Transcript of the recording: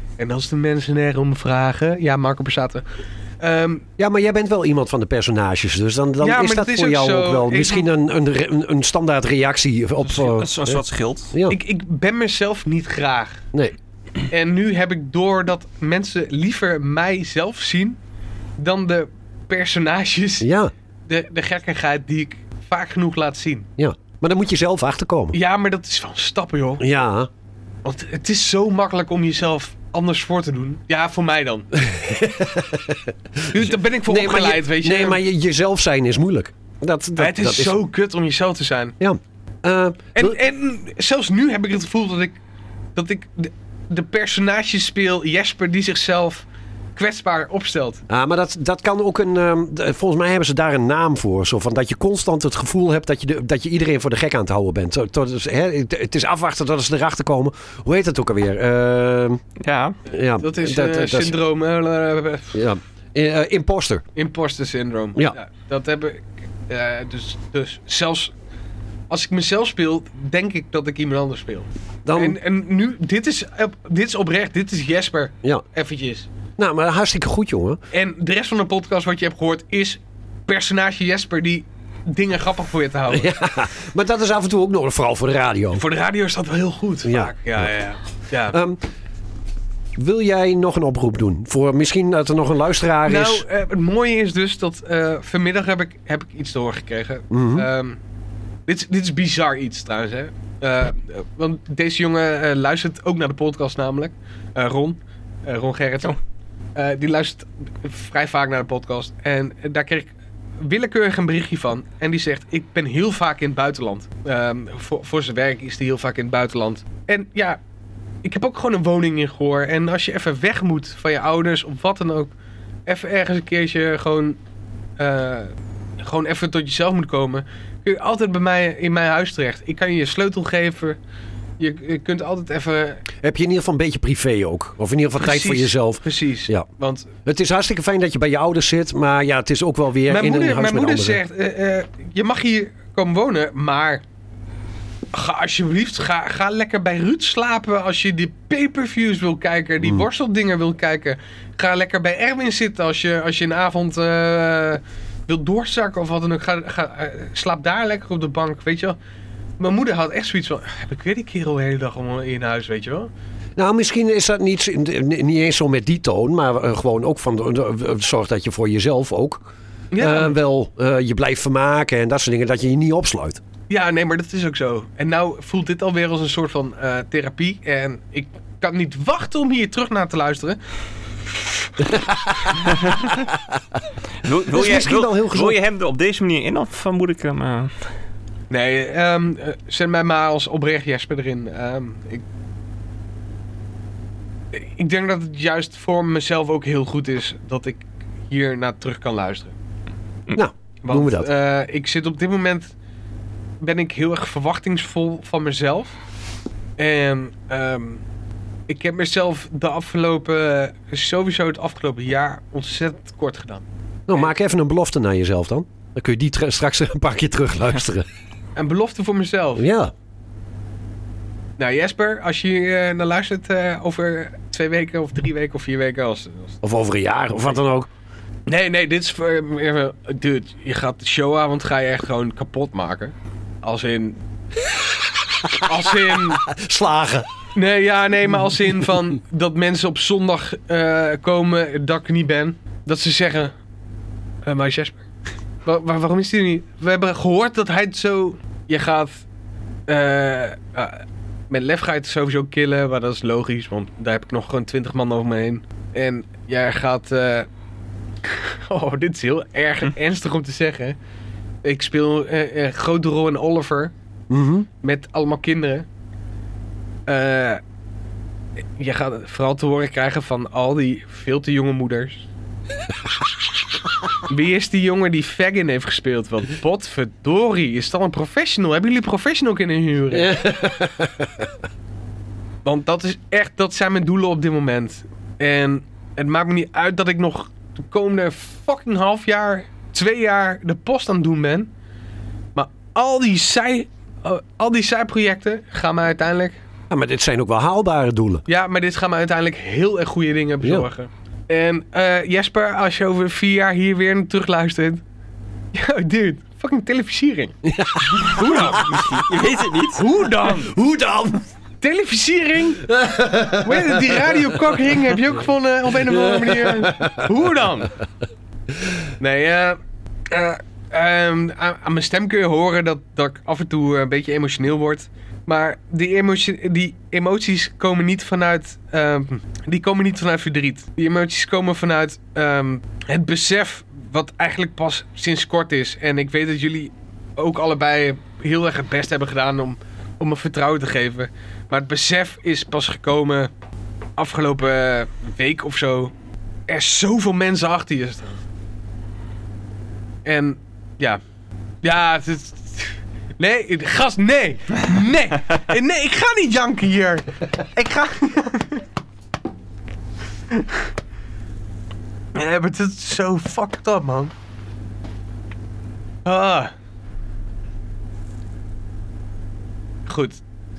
En als de mensen erom vragen, ja, Marco Borsato. Ehm ja, maar jij bent wel iemand van de personages. Dus dan, dan Ja, is maar dat dat is voor ook jou zo. ook wel Ik- misschien een, een, re- een, een standaard reactie op... eh, Hmm. Een soort soort schild. ja, ik, ik ben mezelf niet graag. nee. En nu heb ik door dat mensen liever mij zelf zien dan de personages, Ja, de, de gekkigheid die ik vaak genoeg laat zien. ja. Maar dan moet je zelf achterkomen. Ja, maar dat is van stappen, joh. Ja, Want het is zo makkelijk om jezelf anders voor te doen. Ja, voor mij dan. Dus daar ben ik voor maar, opgeleid, je, weet je. nee maar je, jezelf zijn is moeilijk. Dat, dat, het is, dat zo kut om jezelf te zijn. Ja. Eh, En, en zelfs nu heb ik het gevoel dat ik, dat ik de, de personage speel, Jesper, die zichzelf kwetsbaar opstelt. Ah, maar dat, dat kan ook een. ehm, d- volgens mij hebben ze daar een naam voor. Zo van dat je constant het gevoel hebt dat je, de, dat je iedereen voor de gek aan het houden bent. Zo, tot- dus, hè, het, het is afwachten tot ze erachter komen. Hoe heet dat ook alweer? Ehm, Ja. ja, Dat is eh, syndroom, eh, eh, ja. Eh, eh, imposter. imposter syndroom. Ja. dat heb ik. eh, dus, dus zelfs als ik mezelf speel, denk ik dat ik iemand anders speel. Dan, En, en nu, dit is, op- dit is oprecht, dit is Jesper. ja. Eventjes. Nou, maar hartstikke goed, jongen. En de rest van de podcast wat je hebt gehoord is personage Jesper die dingen grappig voor je te houden. Maar dat is af en toe ook nog vooral voor de radio. Voor de radio is dat wel heel goed. Ja. Vaak. Ja, ja, ja. ja. Ehm, wil jij nog een oproep doen? Voor misschien dat er nog een luisteraar is. Nou, eh, het mooie is dus dat eh, vanmiddag heb ik, heb ik iets te horen gekregen. Mhm. Ehm, dit, is- dit is bizar iets trouwens, hè. Eh, eh, want deze jongen eh, luistert ook naar de podcast namelijk. Eh, Ron. Eh, Ron Gerritsen. Oh. Eh, die luistert vrij vaak naar de podcast. En eh, daar kreeg ik willekeurig een berichtje van. En die zegt, ik ben heel vaak in het buitenland. Ehm, voor, voor zijn werk is hij heel vaak in het buitenland. En ja, ik heb ook gewoon een woning in Goor. En als je even weg moet van je ouders of wat dan ook even ergens een keertje gewoon, eh, gewoon even tot jezelf moet komen, kun je altijd bij mij in mijn huis terecht. Ik kan je je sleutel geven. Je, je kunt altijd even. Heb je in ieder geval een beetje privé ook? Of in ieder geval tijd voor Precies. jezelf? Precies. Ja. Want Het is hartstikke fijn dat je bij je ouders zit, maar ja, het is ook wel weer mijn in een moeder, huis mijn met moeder anderen. zegt: eh, eh, Je mag hier komen wonen, maar. Ga alsjeblieft, ga, ga lekker bij Ruud slapen als je die pay-per-views wil kijken, Mm. die worsteldingen wil kijken. Ga lekker bij Erwin zitten als je, als je een avond eh, wilt doorzakken of wat dan ook. Ga, ga, eh, slaap daar lekker op de bank, weet je wel. Mijn moeder had echt zoiets van, heb ik weer die kerel de hele dag om in huis, weet je wel. Nou, misschien is dat niet, niet eens zo met die toon, maar eh, gewoon ook van de- de- zorg dat je voor jezelf ook Ja, eh, wel eh, je blijft vermaken en dat soort dingen, dat je je niet opsluit. Ja, nee, maar dat is ook zo. En nou voelt dit alweer als een soort van eh, therapie. En ik kan niet wachten om hier terug naar te luisteren. Wil, wil, is jij, misschien wil, wel heel gezond. wil je hem er op deze manier in of moet ik hem... eh, Nee, ehm, eh, zet mij maar als oprecht Jesper erin. Ehm, ik, ik denk dat het juist voor mezelf ook heel goed is dat ik hier naar terug kan luisteren. Nou, Want, doen we dat. eh, ik zit op dit moment ben ik heel erg verwachtingsvol van mezelf. En ehm, ik heb mezelf de afgelopen, sowieso het afgelopen jaar ontzettend kort gedaan. nou, maak even een belofte naar jezelf dan. Dan kun je die tra- straks een paar keer terugluisteren. Een belofte voor mezelf. ja, Nou Jesper, als je hier eh, naar luistert eh, over twee weken of drie weken of vier weken als... als- of over een jaar of wat dan ook. Nee, nee, dit is voor... meer van, Dude, je gaat de showavond ga je echt gewoon kapot maken. Als in... als in... Slagen. Nee, ja, nee, maar als in van dat mensen op zondag eh, komen dat ik er niet ben. Dat ze zeggen, eh maar Jesper, wa- wa- waarom is die er niet? We hebben gehoord dat hij het zo... Je gaat... eh, eh, met lef ga je het sowieso killen, maar dat is logisch, want daar heb ik nog gewoon twintig man over me heen. En jij gaat... eh, oh, dit is heel erg ernstig om te zeggen. Ik speel eh, een grote rol in Oliver Mhm. met allemaal kinderen. Eh, je gaat vooral te horen krijgen van al die veel te jonge moeders. Wie is die jongen die Fagin heeft gespeeld? Want potverdorie, is dat een professional? Hebben jullie professional kunnen huren? Want dat is echt, dat zijn mijn doelen op dit moment. En het maakt me niet uit dat ik nog de komende fucking half jaar, twee jaar de post aan het doen ben. Maar al die zij, eh, al die zijprojecten gaan me uiteindelijk, Ja, maar dit zijn ook wel haalbare doelen. ja, maar dit gaan me uiteindelijk heel erg goede dingen bezorgen. En eh, Jesper, als je over vier jaar hier weer naar terugluistert, ja, dude, fucking televisiering. Hoe dan? je weet het niet. Hoe dan? Hoe dan? Televisiering? Hoe heet het? Die radiokokring heb je ook gevonden eh, op een of andere manier. Hoe dan? Nee, eh, eh, ehm, aan, aan mijn stem kun je horen dat, dat ik af en toe eh, een beetje emotioneel word. Maar die, emotio- die emoties komen niet vanuit. ehm, die komen niet vanuit verdriet. Die emoties komen vanuit ehm, het besef. Wat eigenlijk pas sinds kort is. En ik weet dat jullie ook allebei heel erg het best hebben gedaan om, om me vertrouwen te geven. Maar het besef is pas gekomen afgelopen eh, week of zo. er zoveel mensen achter je staan. En ja. Ja, het is. Nee, gast, nee. Nee. Nee, ik ga niet janken hier. Ik ga. Nee, maar dit is zo fucked up, man. Ah. Goed.